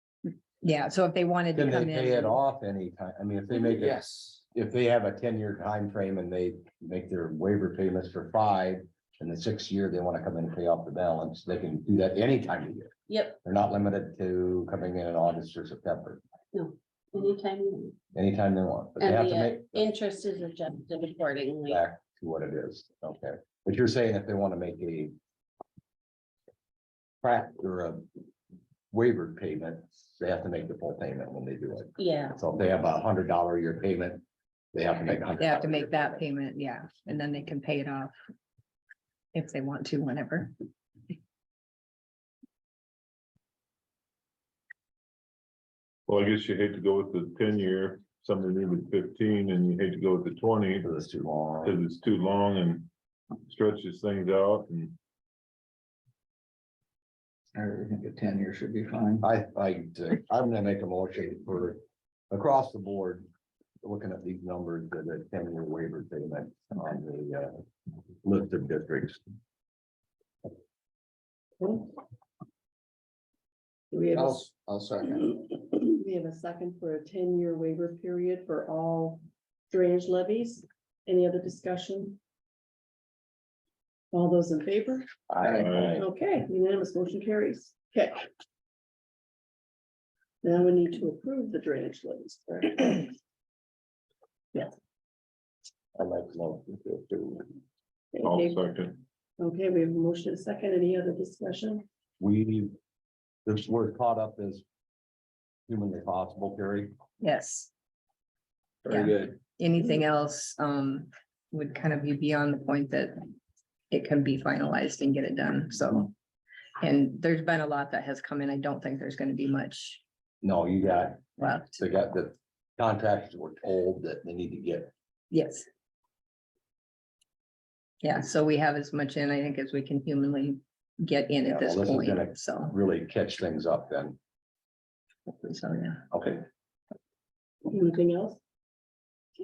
right. yeah. So if they wanted to Can they come pay it in, off anytime? I mean, if they Mm, make it, Yes, if they have a ten-year time frame and they make their waiver payments for five. And the sixth year, they want to come in and pay off the balance, they can do that any time of year. Yep, They're not limited to coming in in August or September, anytime. you anytime they want, but they want. have And to the uh, make interest is adjusted accordingly. back to what it is, okay? But you're saying if they want to make a prac or a waiver payment, they have to make the full payment when they do it. Yeah, So if they have a hundred dollar a year payment, they have to make. a they have to $100 a year make that payment, yeah, and then they can pay it off. If they want to, whenever. Well, I guess you hate to go with the ten year, something needed fifteen and you hate to go with the twenty Because it's too long. because it's too long and stretches things out and. I think a ten year should be fine. I, I, I'm gonna make a motion for across the board, looking at these numbers, that a ten year waiver payment on the, uh, list of districts. Do We have, a- I'll, I'll second. we have a second for a ten-year waiver period for all drainage levies. Any other discussion? All those in favor? Aye. Okay, unanimous motion carries. Okay. Now we need to approve the drainage levies. correct? I like low. We, I'll Okay, second. Okay, we have a motion and a second. Any other discussion? this word caught up as humanly possible, Gary. Yes, Very Yeah. good. anything else um would kind of be beyond the point that it can be finalized and get it done, so. And there's been a lot that has come in. I don't think there's gonna be much No, you got, left. they got the contractors were told that they need to get, Yes. Yeah, so we have as much in, I think, as we can humanly get in Yeah, at this well, this is point, gonna- so. really catch things up then. So, yeah. Okay. Anything else?